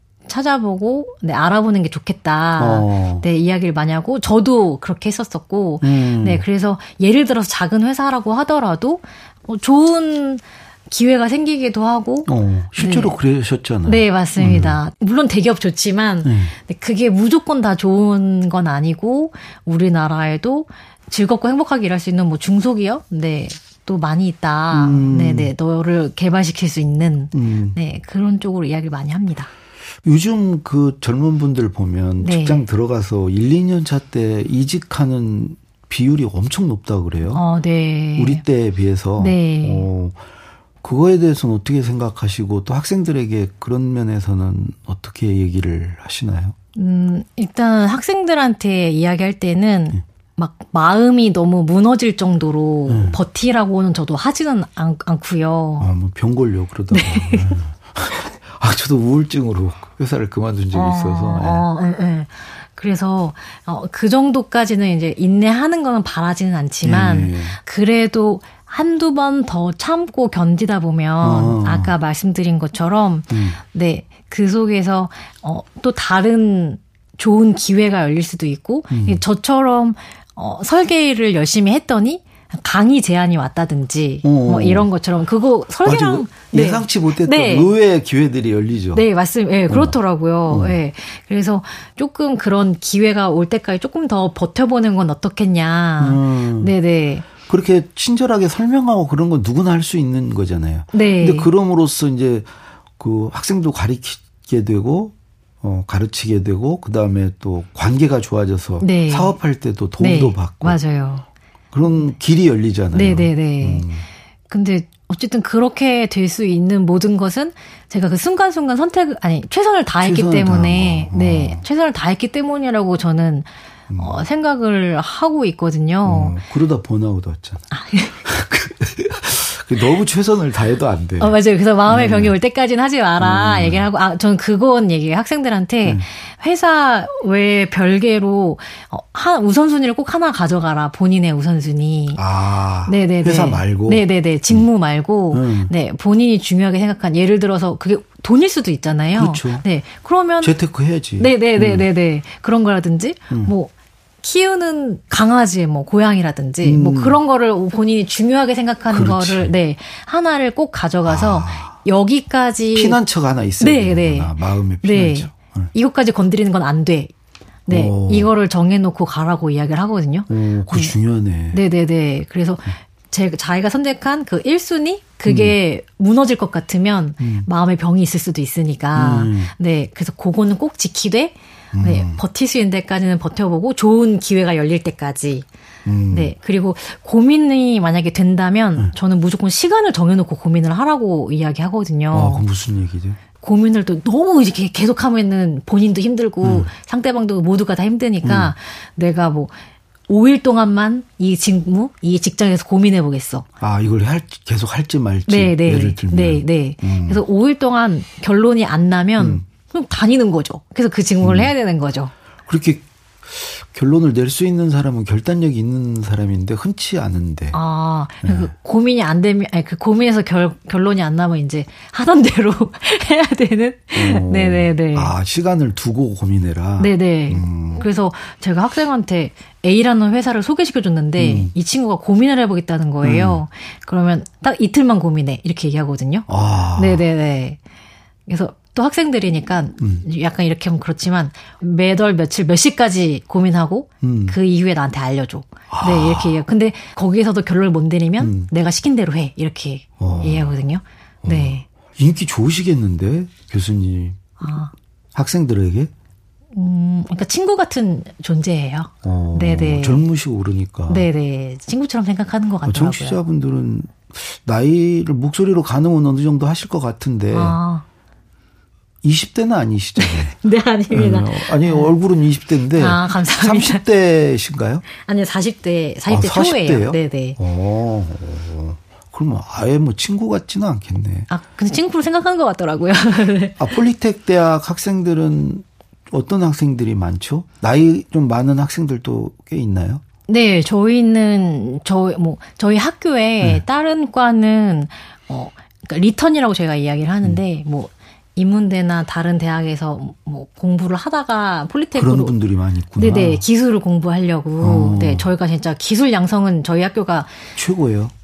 찾아보고, 네, 알아보는 게 좋겠다. 어. 네, 이야기를 많이 하고, 저도 그렇게 했었었고, 음. 네, 그래서 예를 들어서 작은 회사라고 하더라도, 어, 좋은 기회가 생기기도 하고, 어, 실제로 네. 그러셨잖아요. 음. 네, 맞습니다. 물론 대기업 좋지만 네. 근데 그게 무조건 다 좋은 건 아니고 우리나라에도 즐겁고 행복하게 일할 수 있는 뭐 중소기업 네, 또 많이 있다. 음. 네, 네. 너를 개발시킬 수 있는 음. 네, 그런 쪽으로 이야기를 많이 합니다. 요즘 그 젊은 분들 보면 네. 직장 들어가서 1, 2년 차 때 이직하는 비율이 엄청 높다 그래요. 어, 네. 우리 때에 비해서. 네. 어, 그거에 대해서는 어떻게 생각하시고 또 학생들에게 그런 면에서는 어떻게 얘기를 하시나요? 음, 일단 학생들한테 이야기할 때는 네. 막 마음이 너무 무너질 정도로 버티라고는 저도 하지는 않, 않고요. 네. 아, 뭐병 걸려 그러다가. 네. 네. 아, 저도 우울증으로 회사를 그만둔 적이 있어서. 예. 어, 어, 예, 예. 그래서 어, 그 정도까지는 이제 인내하는 거는 바라지는 않지만 예, 예. 그래도 한두 번 더 참고 견디다 보면 어. 아까 말씀드린 것처럼 음. 네. 그 속에서 어, 또 다른 좋은 기회가 열릴 수도 있고 음. 예, 저처럼 어, 설계를 열심히 했더니 강의 제안이 왔다든지 어, 어, 뭐 어. 이런 것처럼 그거 설계랑 아주 예상치 못했던 그 네. 의외의 기회들이 열리죠. 음. 네, 맞습니다. 예, 그렇더라고요. 예. 그래서 조금 그런 기회가 올 때까지 조금 더 버텨보는 건 어떻겠냐. 음. 네네. 그렇게 친절하게 설명하고 그런 건 누구나 할 수 있는 거잖아요. 네. 근데 그럼으로써 이제 그 학생도 가르치게 되고 어 가르치게 되고 그다음에 또 관계가 좋아져서 네. 사업할 때도 도움도 네, 받고 맞아요. 그런 길이 열리잖아요. 음. 네네네. 근데 어쨌든 그렇게 될 수 있는 모든 것은 제가 그 순간순간 선택 아니 최선을 다했기 최선을 다한 때문에 거. 어. 음. 네 최선을 다했기 때문이라고 저는 어, 생각을 하고 있거든요. 어, 그러다 번아웃 왔잖아. 예. 그 너무 최선을 다해도 안 돼. 어 맞아요. 그래서 마음의 병이 올 때까지는 하지 마라 음. 얘기를 하고 아 저는 그건 얘기해요. 학생들한테 회사 외 별개로 어, 한 우선순위를 꼭 하나 가져가라 본인의 우선순위. 아, 네네네. 회사 말고. 네네네. 직무 말고. 음. 네. 본인이 중요하게 생각한, 예를 들어서 그게 돈일 수도 있잖아요. 그렇죠. 네. 그러면. 재테크 해야지. 네네네네네. 그런 거라든지, 음. 뭐, 키우는 강아지, 뭐, 고양이라든지, 음. 뭐, 그런 거를 본인이 중요하게 생각하는 그렇지. 아. 거를, 네. 하나를 꼭 가져가서 여기까지. 피난처가 하나 있어야 네, 네. 되는구나. 마음의 네. 피난처. 어, 응. 이것까지 건드리는 건 안 돼. 네. 오. 이거를 정해놓고 가라고 이야기를 하거든요. 오, 어, 그거 중요하네. 네네네. 그래서 제 자기가 선택한 그 1순위 그게 음. 무너질 것 같으면 마음의 병이 있을 수도 있으니까 음. 네 그래서 그거는 꼭 지키되 네, 버틸 수 있는 데까지는 버텨보고 좋은 기회가 열릴 때까지 음. 네 그리고 고민이 만약에 된다면 저는 무조건 시간을 정해놓고 고민을 하라고 이야기하거든요. 아, 그 무슨 얘기죠? 고민을 또 너무 이렇게 계속하면은 본인도 힘들고 음. 상대방도 모두가 다 힘드니까 내가 뭐 5일 동안만 이 직무, 이 직장에서 고민해 보겠어. 아, 이걸 할, 계속 할지 말지. 네, 네. 예를 들면. 음. 네, 네. 그래서 5일 동안 결론이 안 나면 그럼 다니는 거죠. 그래서 그 음. 직무를 해야 되는 거죠. 그렇게 결론을 낼 수 있는 사람은 결단력이 있는 사람인데 흔치 않은데. 아, 네. 그 고민이 안 되면, 아니, 그 고민에서 결, 결론이 안 나면 이제 하던 대로 해야 되는? 어. 네네네. 아, 시간을 두고 고민해라. 네네. 음. 그래서 제가 학생한테 A라는 회사를 소개시켜줬는데 음. 이 친구가 고민을 해보겠다는 거예요. 그러면 딱 이틀만 고민해 이렇게 얘기하거든요. 아, 네네네. 그래서 또 학생들이니까 음. 약간 이렇게 하면 그렇지만 매달 며칠 몇 시까지 고민하고 음. 아. 그 이후에 나한테 알려줘. 네 이렇게 얘기해요. 근데 거기에서도 결론을 못 내리면 내가 시킨 대로 해 이렇게 음. 어. 얘기하거든요. 네. 인기 좋으시겠는데, 교수님. 아, 학생들에게? 음, 그러니까 친구 같은 존재예요. 어, 네네. 젊으시고 그러니까. 네네 친구처럼 생각하는 것 어, 같더라고요. 청취자분들은 나이를 목소리로 가늠은 어느 정도 하실 것 같은데, 아, 20대는 아니시잖아요. 네 아닙니다. 어, 아니, 얼굴은 20대인데, 아, 감사합니다. 30대신가요? 아니요 40대 40대 아, 40대 예요? 초예요. 네네. 어, 어. 그러면 아예 뭐 친구 같지는 않겠네. 아 근데 친구로 생각하는 것 같더라고요. 네. 아, 폴리텍 대학 학생들은 어떤 학생들이 많죠? 나이 좀 많은 학생들도 꽤 있나요? 네 저희는 저희 뭐 저희 학교에 네. 다른 과는 어 그러니까 리턴이라고 저희가 이야기를 음. 하는데 뭐 인문대나 다른 대학에서 뭐 공부를 하다가 그런 폴리테크로 분들이 많이 있구나. 네네 기술을 공부하려고 어. 네 저희가 진짜 기술 양성은 저희 학교가 최고예요.